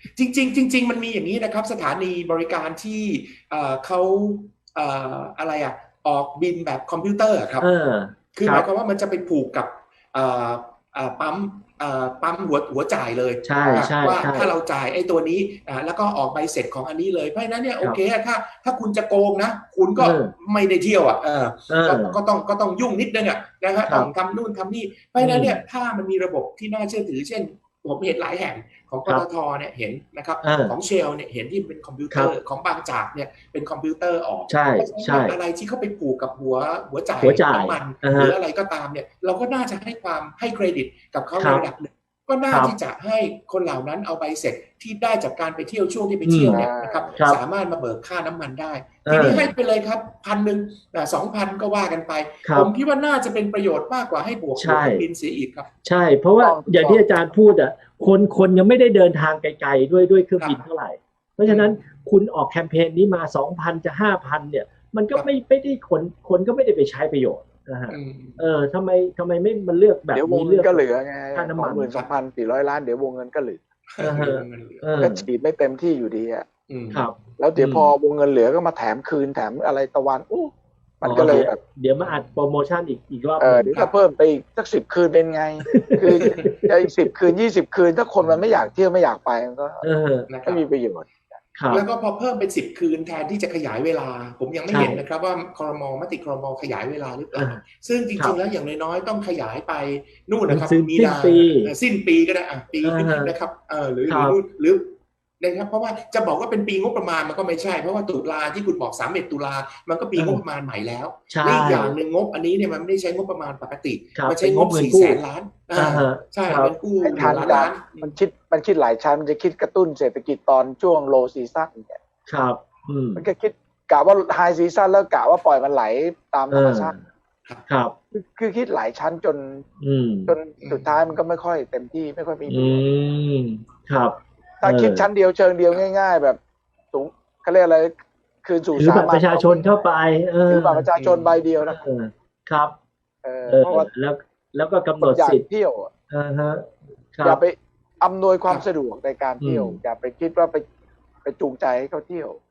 จริงๆจริง ๆ มันมีอย่างนี้นะครับ สถานีบริการที่เอ่อเขาเอ่ออะไรอะออกบินแบบคอมพิวเตอร์อะครับเออคือคหรับมายความว่ามันจะไปผูกกับเอ่อเอ่อปั๊มเอ่อ ปั๊มหัวหัวจ่ายเลยใช่ใช่ว่าใช่ถ้าเราจ่ายไอ้ตัวนี้อ่าแล้วก็ออกใบเสร็จของอันนี้เลยเพราะฉะนั้นเนี่ยโอเคอะถ้าถ้าคุณจะโกงนะ คุณก็เออไม่ได้เที่ยวอะเออเออก็ก็ต้องก็ต้องยุ่งนิดนึงอะนะฮะครับต้องทำนู่นทำนี่เพราะฉะนั้นเนี่ยถ้ามันมีระบบที่น่าเชื่อถือเช่น ผมเห็นหลายแห่งของปครับตทเนี่ยเห็นนะครับอ่าของเชลเนี่ยเห็นที่เป็นคอมพิวเตครัอบร์ของบางจากเนี่ยเป็นคอมพิวเตอร์ออกใช่เพราะฉะนั้นใช่อะไรที่เขาไปผูกกับหัวหัวจ่ายหัวจ่ายน้ำมันอ่าหฮะรืออะไรก็ตามเนี่ยเราก็น่าจะให้ความให้เครดิตกับเขาคในรับระดับหนึ่ง ก็น่าครับที่จะให้คนเหล่านั้นเอาใบเสร็จที่ได้จากการไปเที่ยวช่วงที่ไปเที่ยวเนี่ยอืมนะครับครับ สามารถมาเบิกค่าน้ำมันได้เอทีอนี้ให้ไปเลยครับพันหนึ่งสองพันก็ว่ากันไปครัผบมคิดว่าน่าจะเป็นประโยชน์มากกว่าให้บวกใช่หัวเครื่องบินเสียอีกครับ ใช่ เพราะว่าต้องอย่างที่อาจารย์พูดอะคนคนยังไม่ได้เดินทางไกลๆด้วยด้วยเครื่องบินครับเท่าไหร่ เพราะฉะนั้นคุณออกแคมเปญนี้มาสองพันจะห้าพันเนี่ย มันก็ครับไม่ไม่ได้คนคนก็ไม่ได้ไปใช้ประโยชน์ นะฮะอืมเออทำไมทำไมไม่มันเลือกแบบเดี๋ยววงนี้เงิเลืนอกก็เหลือไงค่าน้ำสมัอนงหมื่นสองพันสี่ร้อยล้านเดี๋ยววงเงินก็เหลือเออฮะเออก็ฉีดไม่เต็มที่อยู่ดีอะอืมครับ แล้วเดี๋ยวอืมพอวงเงินเหลือก็มาแถมคืนแถมอะไรตะวันอู้มันก็เลยแบบเดี๋ยวมาอัดโปรโมชั่นอีกอีกรอบเออหนึ่เดี๋ยงวถ้าเพิ่มไปอีกสักสิบคืนเป็นไง คือจะอีกสิบคืนยี่สิบคืน ถ้าคนมันไม่อยากเที่ยวไม่อยากไปมันก็เออนะครัไม่บมีประโยชน์ครับ แล้วก็พอเพิ่มเป็นสิบคืนแทนที่จะขยายเวลา ผมยังไม่ใช่เห็นนะครับว่าคอรมอมติคอรมอขยายเวลาหรือเปล่าอ่าซึ่งจครัริบงๆแล้วอย่างน้อยๆต้องขยายไปนู่นนะครับสิ้นมีนาสิ้นปีเอ่อสิ้นปีก็ได้อะปีอ่านิดๆนะครับเออหรือหครัรือบนู่นหรือ นะครับเพราะว่าจะบอกว่าเป็นปีงบประมาณมันก็ไม่ใช่ เพราะว่าตุลาที่คุณบอกสามเอ็ดตุลามันก็ปีงบประมาณใหม่แล้วใช่และอีกอย่างหนึ่งงบอันนี้เนี่ยมันไม่ได้ใช้งบประมาณปกติครับมันใช้งบเป็นงบเงินสี่กู้แสนล้านอ่าอ่าฮะใช่ครับเป็นกู้ให้หทันนึ่งล้านกัล้านนมันคิดมันคิดหลายชั้นมันจะคิดกระตุ้นเศรษฐกิจตอนช่วงโลซีซั่นเนี่ยครับอืมมันก็คิดกะว่าไฮซีซั่นแล้วกะว่าปล่อยมันไหลตามธรรมชาติครับคือคือคิดหลายชั้นจนอืมจนสุดท้ายมันก็ไม่ค่อยเต็มที่ไม่ค่อยมีประอืโยชน์มครับ ถ้าเออคิดชั้นเดียวเชิงเดียวง่าย ๆ แบบสูงเขาเรียกอะไร คืนสู่ถือสาบัตรมัญประชาชนเข้าไปเออถือบัตรประชาชนใบเดียวนะเออครับเออเออเพราะว่าแล้วแล้วก็กำหนดอยากสิทธิ์เที่ยวอะอ่าฮะคอย่ารับไปอำนวยความครับสะดวกในการเที่ยวอืมอย่าไปคิดว่าไปไปจูงใจให้เขาเที่ยว